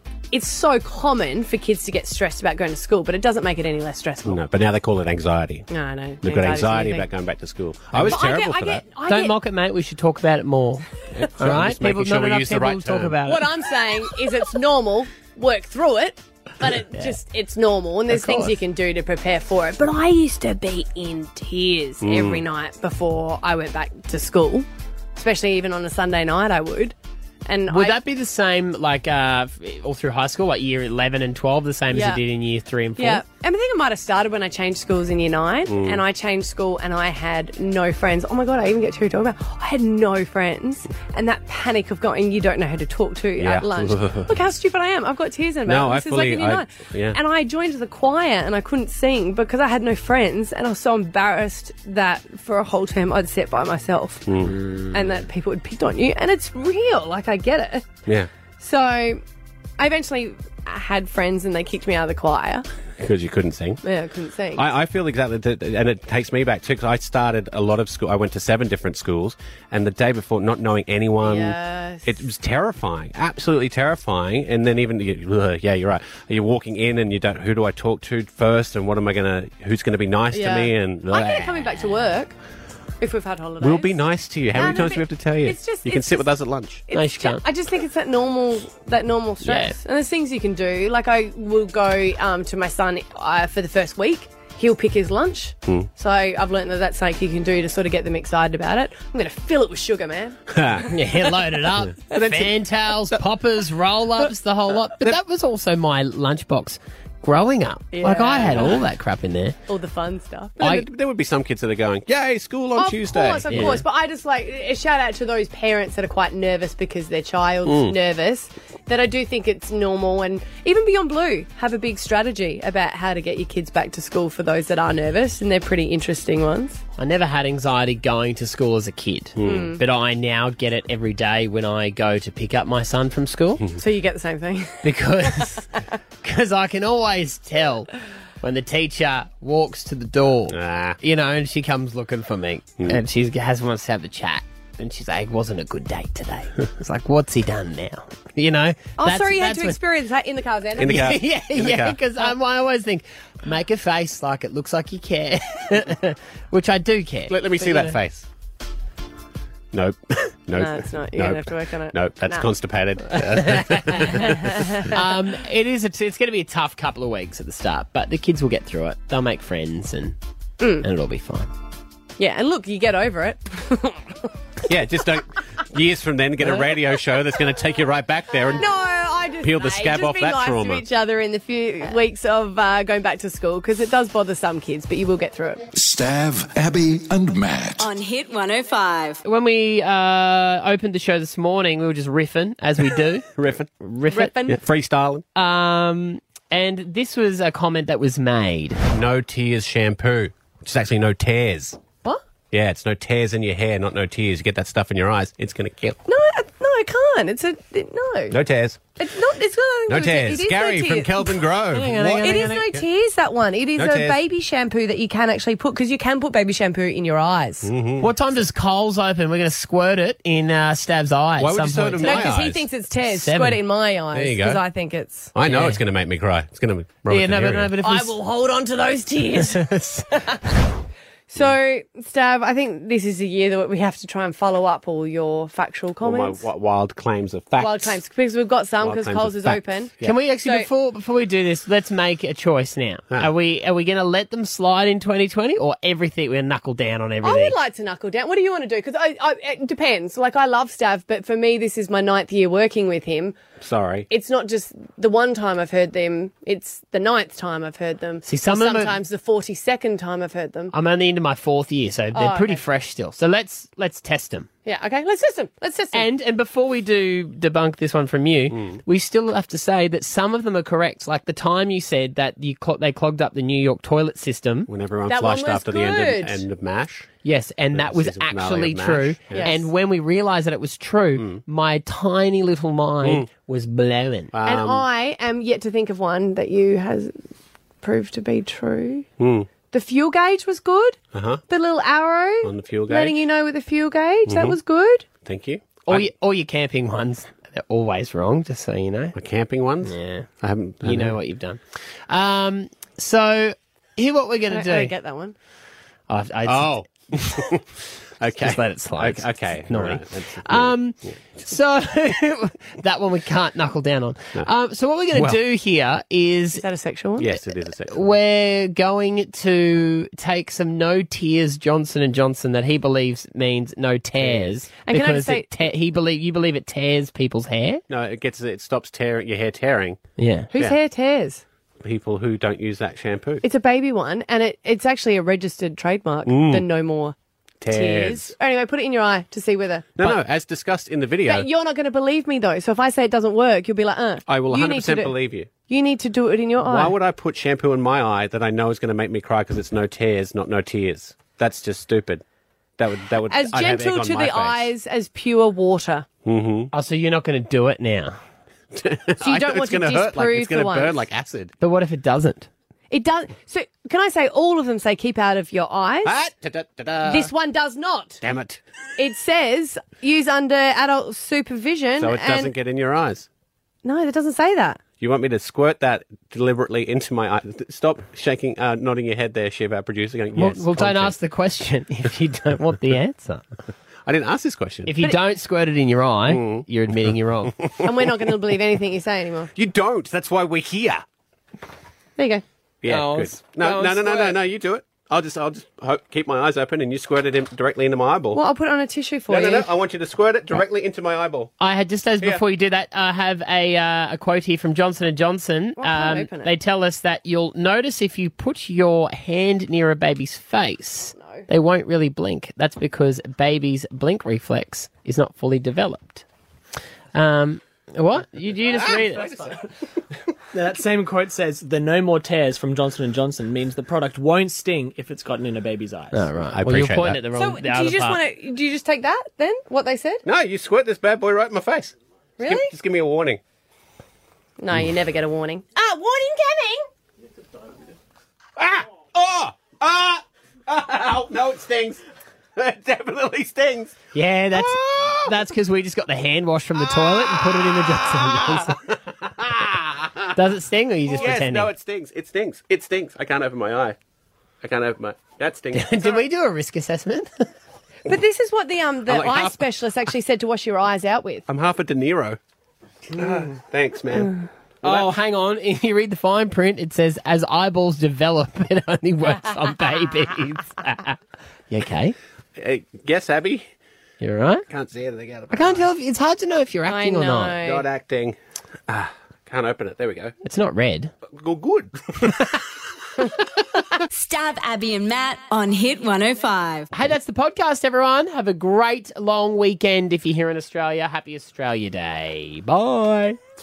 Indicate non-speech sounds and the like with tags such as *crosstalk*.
It's so common for kids to get stressed about going to school, but it doesn't make it any less stressful. *laughs* No, but now they call it anxiety. No, I know. They've got Anxiety's anxiety anything. about going back to school. I was But I get- terrible I for get- that. I Don't get- mock it, mate. We should talk about *laughs* it more. All I'm right, just making people, sure not we enough use the people right talk term. about it. What I'm saying is it's normal, work through it, but it just, it's normal. And there's Of things course. you can do to prepare for it. But I used to be in tears Mm. every night before I went back to school, especially even on a Sunday night, I would. And Would I, that be the same, like uh, f- all through high school, like year eleven and twelve, the same Yeah. as you did in year three and four? Yeah, and I think it might have started when I changed schools in year nine, Mm. and I changed school and I had no friends. Oh my god, I even get too talk about. I had no friends, and that panic of going, you don't know who to talk to Yeah. at *laughs* lunch. Look how stupid I am. I've got tears in my No, I eyes. This fully- is like in year I- nine. yeah. And I joined the choir and I couldn't sing because I had no friends, and I was so embarrassed that for a whole term I'd sit by myself, Mm. and that people would pick on you. And it's real. Like I get it. Yeah, So, I eventually had friends, and they kicked me out of the choir. because you couldn't sing. Yeah, I couldn't sing. I, I feel exactly that, and it takes me back too, because I started a lot of school. I went to seven different schools, and the day before, not knowing anyone, Yes. it was terrifying, absolutely terrifying. And then even, you- ugh, yeah, you're right. You're walking in, and you don't. Who do I talk to first? And what am I gonna? Who's gonna be nice Yeah. to me? And I get it coming back to work if we've had holidays. we'll be nice to you. How No, many no, times do we have to tell you? it's just- you can it's sit with just- us at lunch. No, she can't. I just think it's that normal, that normal stress, and there's things you can do. Like I will go um, to my son uh, for the first week. He'll pick his lunch. Hmm. So I've learned that that's something you can do to sort of get them excited about it. I'm going to fill it with sugar, *laughs* man. *laughs* *laughs* yeah, loaded up. Fantails, poppers, roll ups, the whole lot. But that was also my lunchbox growing up. Like, I had Yeah. all that crap in there. All the fun stuff. But there- there would be some kids that are going, "Yay, school on of Tuesday!" course, of course. But I just like a shout out to those parents that are quite nervous because their child's Mm. nervous. That I do think it's normal, and even Beyond Blue have a big strategy about how to get your kids back to school for those that are nervous, and they're pretty interesting ones. I never had anxiety going to school as a kid, Hmm. Mm. but I now get it every day when I go to pick up my son from school So you get the same thing. because cause I can always tell when the teacher walks to the door, Ah. you know, and she comes looking for me Hmm. and she has wants to have a chat. And she's like, it wasn't a good day *laughs* today. It's like, what's he done now? You know? Oh, That's- sorry, you had that's to when- experience that in the car, Xander. *laughs* yeah, yeah, because I'm I always think, make a face like it looks like you care, *laughs* which I do care. Let, let me But, see you that know. face. Nope. *laughs* nope. No, it's not. You're gonna have to work on it. Nope. That's Nah. *laughs* constipated. *laughs* *laughs* um, it is. A t- it's going to be a tough couple of weeks at the start, but the kids will get through it. They'll make friends, and Mm. and it'll be fine. *laughs* Yeah, and look, you get over it. yeah, just don't. Years from then, get a radio show that's going to take you right back there. *laughs* And No, I just Peel the mate, scab just off be that nice trauma. to each other in the few weeks of uh, going back to school because it does bother some kids, but you will get through it. Stav, Abby, and Matt. On Hit 105. When we uh, opened the *laughs* show this morning, we were just riffing as we do, riffing, riffing, Yeah, freestyling. Um, And this was a comment that was made. No tears shampoo, which is actually no tears. What? Yeah, it's no tears in your hair, not no tears. You get that stuff in your eyes, it's going to kill. No, I, no, I can't. It's a it, no. No tears. It's not. It's not. No it's, tears. It is Gary no from tears. Kelvin Grove. Hang on, hang What? on, It is no tears. That one. It is No a tears. baby shampoo that you can actually put because you can put baby shampoo in your eyes. Mm-hmm. What time does Coles open? We're going to squirt it in uh, Stab's eyes. Why would you some squirt point. it in No, my because he eyes. thinks it's tears. Seven. Squirt it in my eyes. There you go. Because I think it's. I know Yeah. it's going to make me cry. It's going to roll Yeah, no, but- no, but if we I s- will hold on to *laughs* those tears. *laughs* So, Stab, I think this is the year that we have to try and follow up all your factual comments. wild claims of facts. Wild claims. Because we've got some Wild because claims Coles of is facts. open. Can we actually So- before before we do this, let's make a choice now. Ah. Are we are we going to let them slide in 2020 or everything we're knuckle down on everything? I would like to knuckle down. What do you want to do? Because I, I, it depends. Like, I love Stav, but for me, this is my ninth year working with him. Sorry. It's not just the one time I've heard them, it's the ninth time I've heard them. See, some Or of them are- sometimes the 42nd time I've heard them. I'm only into my fourth year, so they're Oh, pretty okay. fresh still. So let's let's test them. Yeah, okay. Let's test them. Let's test them. And and before we do debunk this one from you, Mm. we still have to say that some of them are correct. Like the time you said that you clo- they clogged up the New York toilet system when everyone that flushed after the end of, and end of MASH. Yes, and that was season finale actually of MASH, true. yes. And when we realised that it was true, my tiny little mind Mm. Um, was blown. and I am yet to think of one that you has proved to be true. mm, The fuel gauge was good. Uh huh. The little arrow. On the fuel Letting gauge. you know with the fuel gauge. That Mhm. was good. Thank you. All, your, all your camping ones, they're always wrong, just so you know. My camping ones? Yeah. I haven't. You know what you've done. Um, so, here what we're I going to don't, do. I don't get that one. I, I, Oh. okay. *laughs* Just let it slide. Okay. okay. Naughty. All right. That's- Um, so *laughs* that one we can't knuckle down on. Um, so what we're going to Well- do here is is that a sexual one? yes, it is a sex. We're going to take some no tears Johnson and Johnson that he believes means no tears And can I because just say- it te- he believe you believe it tears people's hair. No, it gets it stops tearing your hair tearing. Yeah. Whose hair tears? People who don't use that shampoo. It's a baby one, and it, it's actually a registered trademark. Mm. The No More Tears. Anyway, put it in your eye to see whether. No, no. As discussed in the video, But you're not going to believe me though. So if I say it doesn't work, you'll be like, uh. I will you 100 need to percent do- Oh. believe you. You need to do it in your eye. Why would I put shampoo in my eye that I know is going to make me cry because it's no tears, not no tears? That's just stupid. That would that would as I'd have egg gentle on to the my face. eyes as pure water. Mm-hmm. Oh, so you're not going to do it now. *laughs* So you don't want to gonna hurt, like, disprove it's gonna the ones. burn like acid. But what if it doesn't? It does. So can I say all of them say keep out of your eyes? Ah, da-da-da-da. This one does not. Damn it! It says use under adult supervision. So it and doesn't get in your eyes. no, it doesn't say *laughs* that. You want me to squirt that deliberately into my eye? Stop shaking, uh, nodding your head there, Shiv, our producer. Going, yes, well, well don't content. ask the question *laughs* if you don't *laughs* want the answer. I didn't ask this question. If you don't squirt it in your eye, Mm. *laughs* you're admitting you're wrong. And we're not going to believe anything you say anymore. You don't. That's why we're here. There you go. Yeah, Go on, good. s- go No, on, no, no, no, no, squirt. no. You do it. I'll just, I'll just hope, keep my eyes open, and you squirt it in, directly into my eyeball. Well, I'll put it on a tissue for no, you. no, no. I want you to squirt it directly into my eyeball. I had just as Yeah. before you do that, I have a uh, a quote here from Johnson and Johnson. Um, can't I open it? they tell us that you'll notice if you put your hand near a baby's face, Oh, they won't really blink. That's because baby's blink reflex is not fully developed. Um, what you, you just read it? Now, that same quote says the no more tears from Johnson and Johnson means the product won't sting if it's gotten in a baby's eyes. Oh, right. I Well, you're appreciate pointing that. at So, the do you just want to? Do you just take that then? What they said? No, you squirt this bad boy right in my face. Just give- Really? Just give me a warning. No, you never get a warning. Ah, warning coming. Ah! Oh! Ah! *laughs* Ow! No, it stings. It definitely stings. Yeah, that's that's because we just got the hand wash from the toilet and put it in the Johnson and Johnson. Does it sting, or are you just yes, pretending? no, it stings. It stings. It stings. I can't open my eye. I can't open my. That *laughs* stings. Did we do a risk assessment? But this is what the um the I'm like eye half- specialist actually said to wash your eyes out with. I'm half a De Niro. Hmm. Ah, *sighs* thanks, *laughs* man. Oh, hang on. If you read the fine print, it says, as eyeballs develop, *laughs* it only works *laughs* on babies. you okay? Hey, yes, Abby. You're right. Can't see anything out of I my can't tell if it's hard to know if you're acting or not. Not acting. Ah, can't open it. There we go. It's not red. Go good. Stab Abby and Matt on Hit 105. Hey, that's the podcast, everyone. Have a great long weekend if you're here in Australia. Happy Australia Day. Bye.